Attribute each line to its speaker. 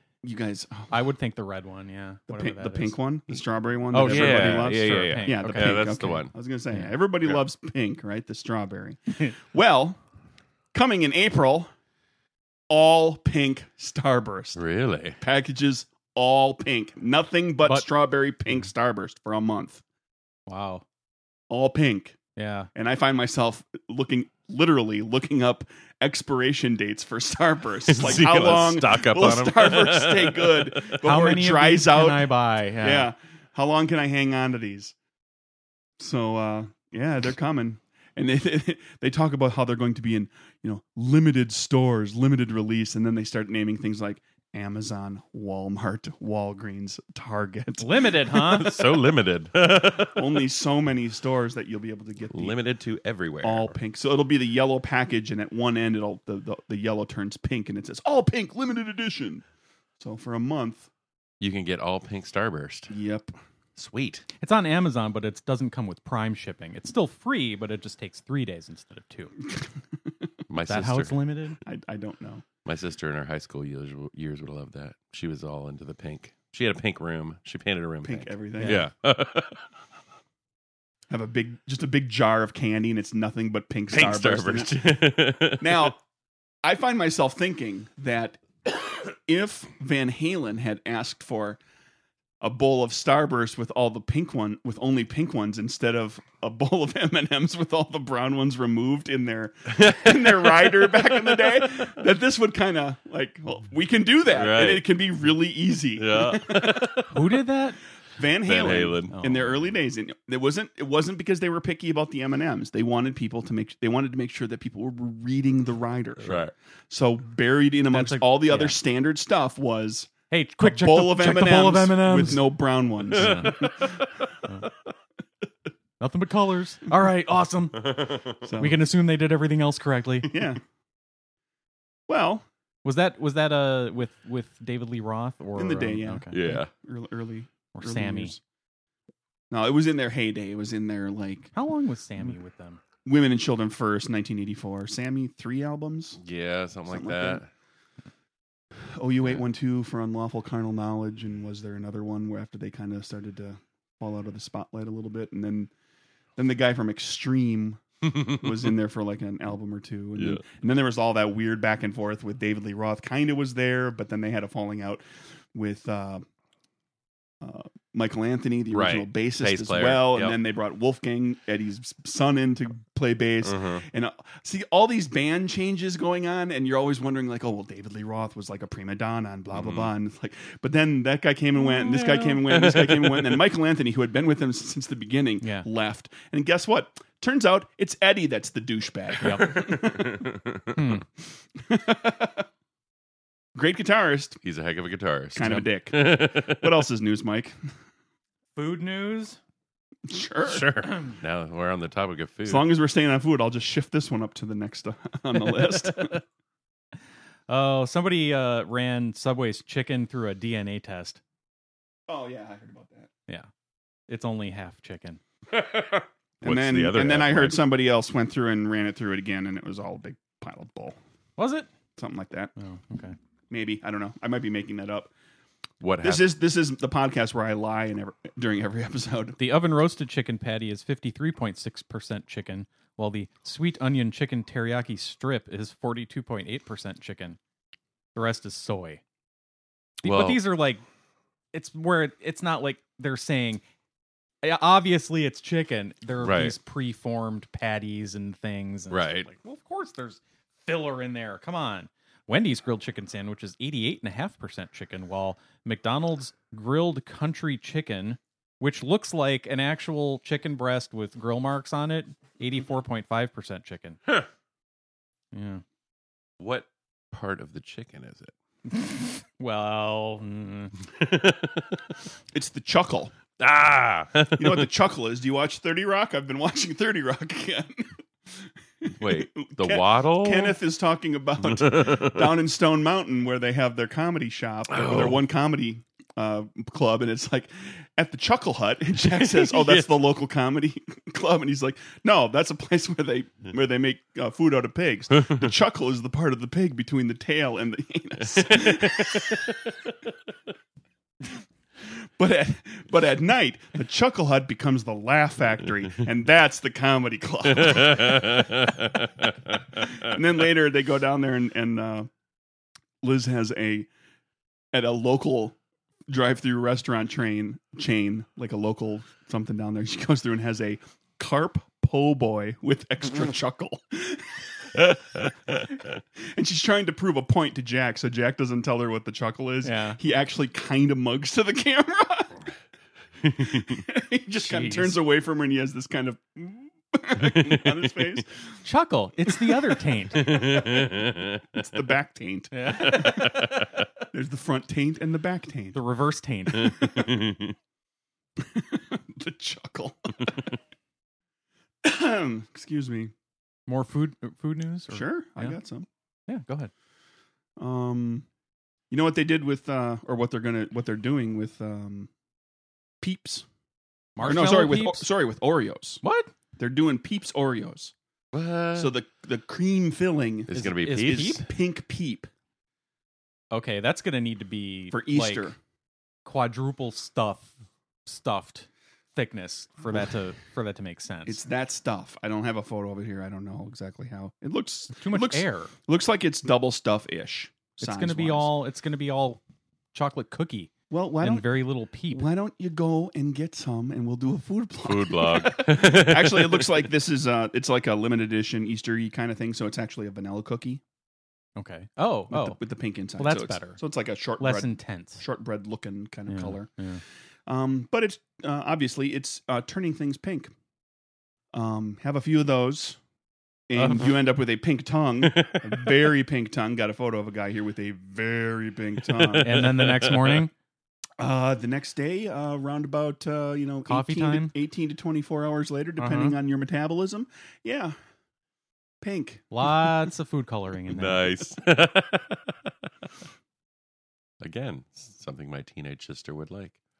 Speaker 1: You guys, oh,
Speaker 2: I would think the red one, yeah.
Speaker 1: the,
Speaker 2: whatever
Speaker 1: pink,
Speaker 2: that
Speaker 1: the
Speaker 2: is.
Speaker 1: pink one, the strawberry one.
Speaker 2: Oh,
Speaker 1: that
Speaker 2: yeah,
Speaker 1: everybody loves?
Speaker 3: yeah,
Speaker 2: Sure,
Speaker 3: yeah,
Speaker 2: pink.
Speaker 1: Yeah, the
Speaker 2: Okay.
Speaker 1: pink.
Speaker 3: that's the
Speaker 1: okay.
Speaker 3: one.
Speaker 1: I was gonna say everybody
Speaker 3: Yeah.
Speaker 1: loves pink, right? The strawberry. well, coming in April, all pink Starburst
Speaker 3: Really?
Speaker 1: packages, all pink, nothing but,
Speaker 2: But-
Speaker 1: strawberry pink Starburst for a month,
Speaker 2: Wow.
Speaker 1: all pink.
Speaker 2: Yeah.
Speaker 1: And I find myself looking, literally looking up expiration dates for Starburst. It's like
Speaker 3: See
Speaker 1: how
Speaker 3: if I'll
Speaker 1: long
Speaker 3: stock up
Speaker 1: will
Speaker 3: on 'em.
Speaker 1: Starburst stay good before
Speaker 2: How many
Speaker 1: it
Speaker 2: of
Speaker 1: dries
Speaker 2: these
Speaker 1: out?
Speaker 2: can I buy?
Speaker 1: yeah. How long can I hang on to these? So uh, yeah, they're coming, and they they talk about how they're going to be in you know limited stores, limited release, and then they start naming things like Amazon, Walmart, Walgreens, Target.
Speaker 2: Limited, huh?
Speaker 3: So limited.
Speaker 1: Only so many stores that you'll be able to get the
Speaker 3: limited to everywhere.
Speaker 1: all pink. So it'll be the yellow package, and at one end, it'll the, the, the yellow turns pink, and it says all pink limited edition. So for a month,
Speaker 3: You can get all pink Starburst.
Speaker 1: yep,
Speaker 3: Sweet.
Speaker 2: it's on Amazon, but it doesn't come with Prime shipping. It's still free, but it just takes three days instead of two. Is
Speaker 3: My
Speaker 2: that how it's
Speaker 3: sister,
Speaker 2: limited?
Speaker 1: I, I don't know.
Speaker 3: my sister in her high school years, years would love that. She was all into the pink. She had a pink room. She painted her room
Speaker 1: Pink
Speaker 3: pink.
Speaker 1: everything.
Speaker 3: Yeah.
Speaker 1: have a big, just a big jar of candy, and it's nothing but pink,
Speaker 3: pink
Speaker 1: Starburst. in it.
Speaker 3: Starburst.
Speaker 1: Now, I find myself thinking that if Van Halen had asked for a bowl of Starburst with all the pink one, with only pink ones, instead of a bowl of M and M's with all the brown ones removed in their in their rider back in the day, that this would kind of like well, we can do that, and
Speaker 3: Right.
Speaker 1: it can be really easy.
Speaker 3: yeah.
Speaker 2: Who did that?
Speaker 1: Van Halen,
Speaker 3: Van Halen.
Speaker 1: in their early days, and it wasn't it wasn't because they were picky about the M and M's. They wanted people to make they wanted to make sure that people were reading the rider.
Speaker 3: Right.
Speaker 1: So buried in amongst
Speaker 2: That's a-
Speaker 1: all the other
Speaker 2: yeah.
Speaker 1: standard stuff was
Speaker 2: Hey, quick check
Speaker 1: bowl,
Speaker 2: the,
Speaker 1: of
Speaker 2: check the bowl of M&Ms
Speaker 1: with no brown ones.
Speaker 2: Nothing but colors. All right, awesome.
Speaker 1: So,
Speaker 2: We can assume they did everything else correctly.
Speaker 1: yeah. Well,
Speaker 2: Was that was that uh with with David Lee Roth or
Speaker 1: In the day,
Speaker 2: um,
Speaker 1: yeah.
Speaker 2: okay.
Speaker 3: Yeah.
Speaker 1: early, early
Speaker 2: or
Speaker 1: early
Speaker 2: Sammy?
Speaker 1: years. No, it was in their heyday. It was in their like
Speaker 2: How long was Sammy with them?
Speaker 1: Women and Children First, 1984. Sammy three albums.
Speaker 3: Yeah, something,
Speaker 1: Something
Speaker 3: like
Speaker 1: like
Speaker 3: that.
Speaker 1: OU812 for Unlawful Carnal Knowledge, and was there another one where after they kind of started to fall out of the spotlight a little bit, and then then the guy from Extreme was in there for like an album or two, and, then,
Speaker 3: Yeah.
Speaker 1: and then there was all that weird back and forth with David Lee Roth. Kind of was there, but then they had a falling out. with uh, uh, Michael Anthony, the original
Speaker 3: Right.
Speaker 1: bassist
Speaker 3: Bass
Speaker 1: as
Speaker 3: player,
Speaker 1: well,
Speaker 3: yep.
Speaker 1: and then they brought Wolfgang Eddie's son in to play bass.
Speaker 3: Mhm.
Speaker 1: And uh, see all these band changes going on, and you're always wondering, like, oh well, David Lee Roth was like a prima donna and blah blah
Speaker 3: Mm-hmm.
Speaker 1: blah, and it's like, but then that guy came and went, and this guy came and went, and this guy came and went, and then Michael Anthony, who had been with them since the beginning,
Speaker 2: Yeah.
Speaker 1: left, and guess what? Turns out it's Eddie that's the douchebag. Great guitarist,
Speaker 3: He's a heck of a guitarist.
Speaker 1: kind of a dick.
Speaker 3: dick.
Speaker 1: What else is news, Mike?
Speaker 2: Food news.
Speaker 1: Sure.
Speaker 3: sure. Now we're on the topic of food.
Speaker 1: As long as we're staying on food, I'll just shift this one up to the next uh, on the list.
Speaker 2: Oh, somebody uh, ran Subway's chicken through a DNA test.
Speaker 1: oh yeah, I heard about that.
Speaker 2: It's only half chicken.
Speaker 1: And
Speaker 3: What's
Speaker 1: then
Speaker 3: the other
Speaker 1: and then
Speaker 3: half
Speaker 1: I heard
Speaker 3: like?
Speaker 1: somebody else went through and ran it through it again, and it was all a big pile of bull,
Speaker 2: Was it?
Speaker 1: something like that.
Speaker 2: Oh, okay.
Speaker 1: Maybe I don't know. I might be making that up.
Speaker 3: what happened?
Speaker 1: This is this is the podcast where I lie in every, during every episode.
Speaker 2: The oven roasted chicken patty is 53.6% chicken, while the sweet onion chicken teriyaki strip is 42.8% chicken. The rest is soy. The-
Speaker 3: Well-
Speaker 2: but these are like, it's where it- it's not like they're saying, "Yeah, obviously it's chicken. There are
Speaker 3: Right.
Speaker 2: these preformed patties and things. And it's
Speaker 3: Right.
Speaker 2: Like, well, of course there's filler in there. Come on. Wendy's grilled chicken sandwich is 88.5% chicken, while McDonald's grilled country chicken, which looks like an actual chicken breast with grill marks on it, 84.5% chicken.
Speaker 3: Huh.
Speaker 2: Yeah.
Speaker 3: what part of the chicken is
Speaker 2: Well, mm,
Speaker 3: it?
Speaker 1: It's the chuckle.
Speaker 3: ah.
Speaker 1: You know what the chuckle is? Do you watch Thirty Rock? I've been watching Thirty Rock again.
Speaker 3: Wait, the
Speaker 1: Ken-
Speaker 3: waddle.
Speaker 1: Kenneth is talking about down in Stone Mountain where they have their comedy shop, their-
Speaker 3: Oh.
Speaker 1: their one comedy uh, club, and it's like at the Chuckle Hut. And Jack says, "Oh, that's the local comedy club," and he's like, "No, that's a place where they where they make uh, food out of pigs. The chuckle is the part of the pig between the tail and the anus." But at, but at night, the Chuckle Hut becomes the Laugh Factory, and that's the comedy club. and then later they go down there and, and uh, Liz has a at a local drive-through restaurant train chain, like a local something down there. She goes through and has a carp po' boy with extra chuckle, and she's trying to prove a point to Jack, so Jack doesn't tell her what the chuckle is.
Speaker 2: Yeah.
Speaker 1: he actually kind of mugs to the camera. he just kind of
Speaker 2: Jeez.
Speaker 1: turns away from her, and he has this kind of on his face.
Speaker 2: chuckle. It's the other taint.
Speaker 1: It's the back taint. There's the front taint and the back taint.
Speaker 2: The reverse taint.
Speaker 1: the chuckle. Excuse me.
Speaker 2: More food food news? or-
Speaker 1: Sure, I
Speaker 2: Yeah.
Speaker 1: got some.
Speaker 2: Yeah, go ahead.
Speaker 1: Um, you know what they did with, uh, or what they're gonna, what they're doing with, um, Peeps. Or Oh, no, sorry, with
Speaker 2: peeps?
Speaker 1: sorry with Oreos.
Speaker 2: What?
Speaker 1: They're doing Peeps Oreos.
Speaker 2: Uh,
Speaker 3: What?
Speaker 1: so the the cream filling
Speaker 3: it's
Speaker 1: is,
Speaker 3: gonna be
Speaker 2: is
Speaker 3: peeps.
Speaker 2: peep?
Speaker 1: pink peep
Speaker 2: Okay, that's gonna need to be
Speaker 1: for
Speaker 2: like,
Speaker 1: Easter.
Speaker 2: quadruple stuff stuffed thickness for that to for that to make sense.
Speaker 1: it's that stuff. I don't have a photo of it here. I don't know exactly how it looks.
Speaker 2: too much
Speaker 1: looks,
Speaker 2: air.
Speaker 1: Looks like it's double stuff ish.
Speaker 2: It's gonna be all it's gonna be all chocolate cookie
Speaker 1: Well, why
Speaker 2: and
Speaker 1: don't
Speaker 2: very little peep.
Speaker 1: why don't you go and get some and we'll do a food blog.
Speaker 3: Food blog.
Speaker 1: actually, it looks like this is uh it's like a limited edition Easter kind of thing. So it's actually a vanilla cookie
Speaker 2: Okay. Oh,
Speaker 1: with, the,
Speaker 2: oh,
Speaker 1: with the pink inside.
Speaker 2: Well, that's
Speaker 1: so it's-
Speaker 2: better.
Speaker 1: So it's like a shortbread,
Speaker 2: less intense.
Speaker 1: shortbread looking kind of
Speaker 2: Yeah,
Speaker 1: color.
Speaker 2: yeah.
Speaker 1: Um, but it's uh, obviously it's uh, turning things pink. Um, have a few of those, and
Speaker 2: Uh-huh.
Speaker 3: Uh.
Speaker 1: you end up with a pink tongue, a very pink tongue. Got a photo of a guy here with a very pink tongue.
Speaker 2: And then the next morning,
Speaker 1: Uh, the next day, uh, around about uh, you know,
Speaker 2: Coffee
Speaker 1: 18 to-
Speaker 2: time? Uh-huh.
Speaker 1: eighteen to twenty four hours later, depending on your metabolism. Yeah, pink.
Speaker 2: lots of food coloring in there.
Speaker 3: nice. Again, something my teenage sister would like.